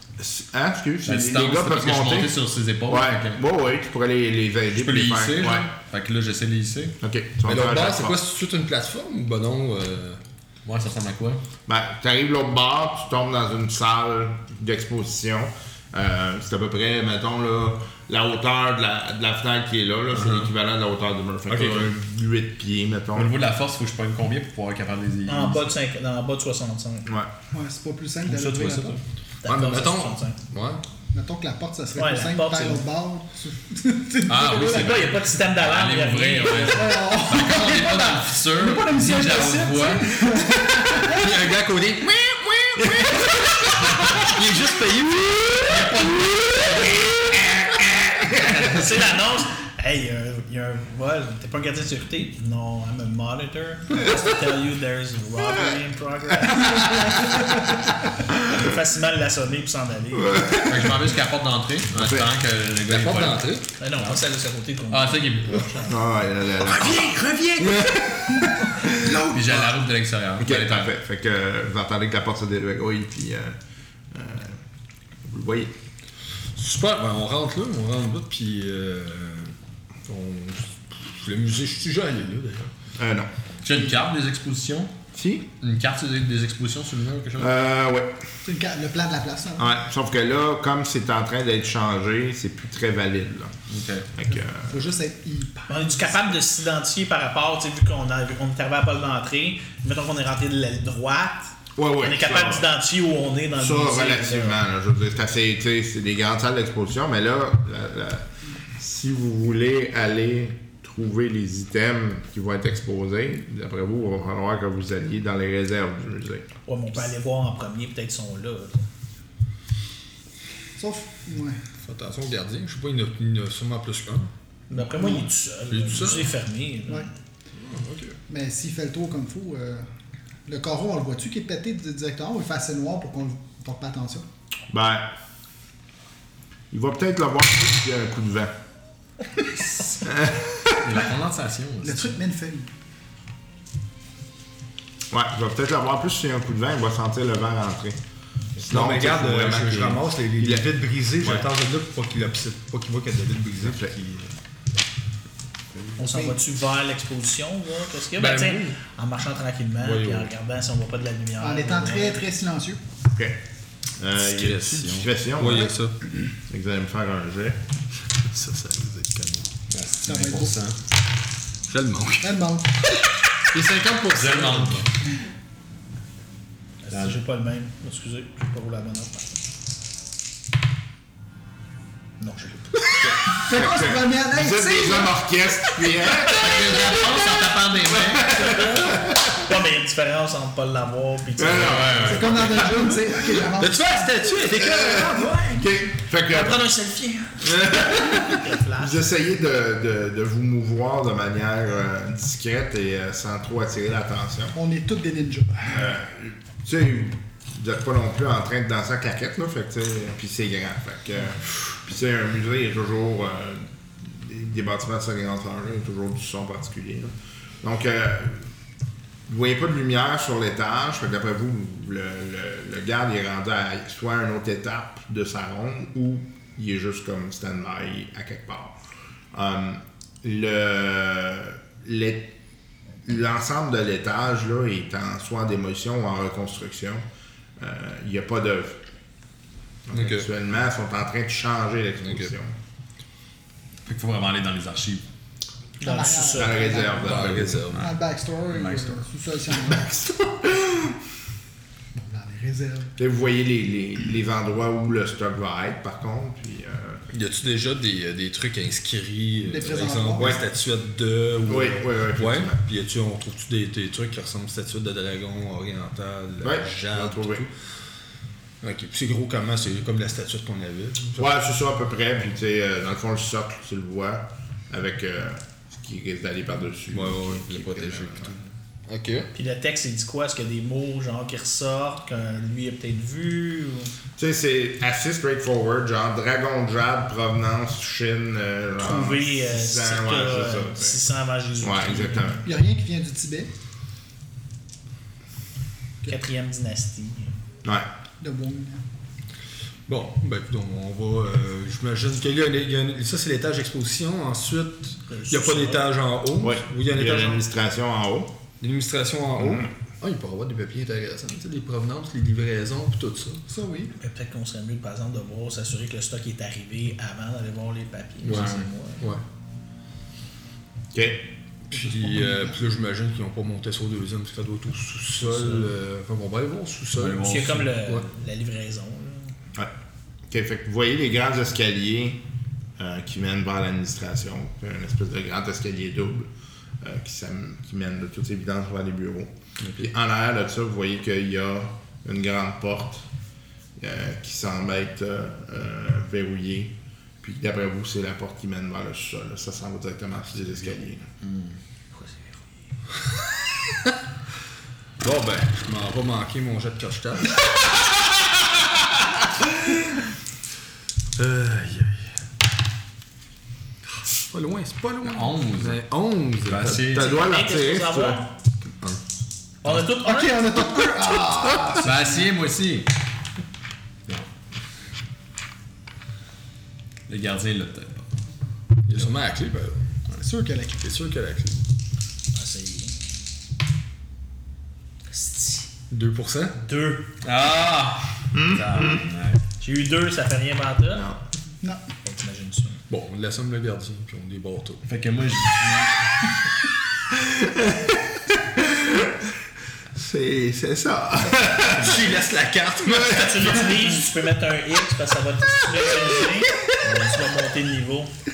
Hein, excuse, la les, distance, les gars c'est parce peuvent que je suis monter. monté sur ses épaules. Ouais, fait que ouais, ouais, tu pourrais les, les aider. je peux puis les hisser. faire. genre. Ouais. Fait que là, j'essaie de les hisser. Ok. Tu vas Mais faire l'autre un bar, jet Ah, c'est de quoi force. C'est toute une plateforme ou ben non euh, Ouais, ça ressemble à quoi? Ben, t'arrives l'autre bar, tu tombes dans une salle d'exposition. Euh, c'est à peu près, mettons, là, la hauteur de la, de la fenêtre qui est là, là, c'est l'équivalent de la hauteur du mur. Fait Ok. que t'as un 8 pieds, mettons. Au niveau de la force, faut que je prenne combien pour pouvoir être capable de les hisser? En bas de, 5, en bas de 65. Ouais. Ouais, c'est pas plus simple Où ça, d'aller tu ouvrir vois la ça, porte. toi? Ouais, mais D'accord, c'est mettons. 65. Ouais. Mettons que la porte, ça serait Ouais, plus la simple porte, par c'est- l'autre bord. Ah oui, c'est Là, il n'y a pas de système d'alarme. il y Allez a ouvrir, rien. ouais. Quand on est pas dans le futur, pas dans le si mission je la impossible, revois, Il y a un gars à côté. il est juste payé. C'est l'annonce. Hey, il y a un- il y, a un vol. T'es pas un gardien de sécurité? Non, I'm a monitor. Just to tell you there's a robbery in progress. On peut facilement l'assommer puis s'en aller. Fait que je m'en vais jusqu'à la porte d'entrée en espérant que le gars La est porte pas là. d'entrée. Mais non, pas celle de ce côté de ton- Ah, c'est ça qui est plus proche. Ah, ouais, là, là, là. Puis j'ai la route de l'extérieur. Ok, Allez, parfait. Fait que euh, vous entendez que la porte se dérégouille, puis euh, euh, vous le voyez. Super, ben, on rentre là, on rentre là, puis euh, on... le musée, je suis déjà allé là d'ailleurs. Euh, non. Tu as une carte des expositions? Si? Une carte des des expositions sur le mur, quelque chose? Euh, ouais. C'est une carte- le plan de la place. hein. Là. Ouais, Sauf que là, comme c'est en train d'être changé, c'est plus très valide, là. Ok. Fait que, euh, Faut juste être hyper. On est du capable de s'identifier par rapport, tu sais, vu qu'on a- on est arrivé à pas d'entrée, mettons qu'on est rentré de l'aile droite, Ouais, ouais, on est capable ça. d'identifier où on est dans Ça, le musée, relativement, là. là, je veux dire, c'est assez, tu sais, c'est des grandes salles d'exposition, mais là, la- la- si vous voulez aller trouver les items qui vont être exposés, d'après vous, il va falloir que vous alliez dans les réserves du musée. Ouais, mais on peut aller voir en premier, peut-être qu'ils sont là. Sauf. Ouais. Fais attention au gardien, je sais pas, il y en a- il y en a sûrement plus qu'un. Mais après moi, il est tout seul. Il est là. tout seul? Le musée est fermé. là. Ouais. Ah, ok. Mais s'il fait le tour comme fou, euh, le carreau, on le voit-tu qui est pété di- directement ou il fait assez noir pour qu'on ne porte pas attention? Ben, il va peut-être l'avoir vu qu'il y a un coup de vent. Il y a la condensation. Le aussi. truc met une feuille. Ouais, il va peut-être l'avoir plus s'il y a un coup de vent, il va sentir le vent rentrer. Non, Sinon, mais tu sais, regarde, faut euh, vraiment je, je qu'il- ramasse les, les, il- les vitres brisées, Ouais. j'attends là pour pas qu'il observe- pas qu'il voit qu'il y a des vitres brisées. puis Parfait. qu'il- On s'en va-tu vers l'exposition, voir qu'est-ce qu'il y a? Ben Ben, tiens, oui. en marchant tranquillement, Oui, puis en oui. regardant si on voit pas de la lumière. Ah, En étant là. euh, très très silencieux. Ok. Euh, il y a une petite discrétion. Ouais, là. il y a ça. Fait que Vous allez me faire un jet. Ça, ça risque d'être canon. Ah, c'est Ça va être 20%. Je le manque. Elle manque. Et 50 Je le manque. Ah, si J'ai pas le même. Excusez, j'ai pas roulé la bonne note. par contre. Non, je l'ai pas. Fait qu'on se promène. Hey, Vous tu êtes sais, des hommes orchestres, puis hein? Ouais, mais il y a une différence entre pas l'avoir pis tu sais. Non, non, ouais, c'est comme dans un jeu, tu sais, ok, j'avance. As-tu la statue? Elle Ben, était comme. ouais. Ok. Fait que Prendre euh, un selfie. hein. vous essayez de, de- de vous mouvoir de manière euh, discrète et euh, sans trop attirer l'attention. On est tous des ninjas. Tu sais, vous n'êtes pas non plus en train de danser à claquette, là, fait que, tu sais, puis c'est grand. Fait que, euh, puis tu sais, un musée, il y a toujours euh, des des bâtiments de seconde heure, il y a toujours du son particulier. là. Donc, euh, vous voyez pas de lumière sur l'étage, fait que d'après vous, le, le- le garde est rendu à soit une autre étape de sa ronde ou il est juste comme stand-by à quelque part. Hum, le, l'é- l'ensemble de l'étage là, est en soit en démolition ou en reconstruction. Euh, Il n'y a pas d'œuvre. Donc, Ok. Actuellement, ils sont en train de changer l'exposition. Fait qu'il faut vraiment aller dans les archives. Dans le sous-sol. Dans la ben, réserve. Dans Ben, la réserve. Dans le backstory, Le euh, backstory. sous-sol, si on Dans les réserves. Là, vous voyez les, les- les endroits où le stock va être, par contre. Puis, euh, Y a-tu déjà des, euh, des trucs inscrits, Des euh, par présents- exemple, ouais. des statuettes de. Ou, Oui, oui, oui, effectivement. Ouais. Puis y a-tu, on trouve-tu des, des trucs qui ressemblent aux statuettes de dragon oriental, Ouais, on jade, a tout, trouvé. tout. Ok, puis c'est gros comment C'est comme la statuette qu'on avait. Ouais, c'est ça à peu près. Puis tu sais, euh, dans le fond, le socle, tu le vois, avec euh, ce qui risque d'aller par-dessus. Ouais, ouais, ouais, Qui- le qui- protéger, euh, puis Ok. Puis le texte, il dit quoi Est-ce qu'il y a des mots genre qui ressortent, que lui a peut-être vu ou... Tu sais, c'est assez straightforward, genre dragon de jade, provenance, Chine, euh, genre Trouver euh, 600, circa, ouais, euh, c'est ça, tu sais. 600 avant Jésus-Christ. Ouais, exactement. Il n'y a rien qui vient du Tibet, Quatrième dynastie. Ouais. de Wong. Bon, ben écoute, on va. euh, J'imagine que là, il y a une- ça c'est l'étage exposition. Ensuite, Euh, il n'y a pas sous-sol. d'étage en haut. Ouais. Oui, il y a un étage en haut. administration en haut. L'administration en haut. Mhm. Ah, il peut y avoir des papiers intéressants, tu sais, les provenances, les livraisons, puis tout ça. Ça, oui. Mais Peut-être qu'on serait mieux, par exemple, de voir, s'assurer que le stock est arrivé avant d'aller voir les papiers. Ouais. Ça, c'est moi. Ouais. Ok. Puis, euh, puis là, j'imagine qu'ils n'ont pas monté sur le deuxième, parce que ça doit être au sous-sol. euh, enfin, bon, ben, ils vont au Ouais, sous-sol. ils vont. Parce qu'il y a comme le- Ouais. la livraison. là. Ouais. Ok, fait que vous voyez les grands escaliers euh, qui mènent vers l'administration, puis une espèce de grand escalier double euh, qui, s'am- qui mène de toute évidence vers les bureaux. Puis en arrière de ça, vous voyez qu'il y a une grande porte euh, qui semble être euh, euh, verrouillée. Puis d'après vous, c'est la porte qui mène vers le sol. Ça semble directement sur les escaliers. Bon, ben, je m'en vais manquer mon jet de cache-table. Euh, aïe, aïe. C'est Pas loin, c'est pas loin. 11. Ben, 11. Ben, Tu c'est- dois Hey, qu'est-ce l'attirer qu'il si faut tu savoir? veux. On a tout un. Ok, on a tout un. Ah! Bah, si, moi aussi. Le gardien l'a peut-être pas. Il y a sûrement la clé, ben. C'est sûr qu'elle est. C'est sûr qu'il y a la clé. Ah, c'est- Sti. 2%? Deux. Ah! Tabarnak. J'ai eu deux, ça fait rien mental. Non. Non. Fait que T'imagines ça. Bon, on l'assomme le gardien, puis on débarre tout. Fait que moi, je C'est c'est ça. Tu laisses la carte, moi. Quand tu l'utilises, tu peux mettre un X parce que ça va te sélectionner. tu vas monter de niveau.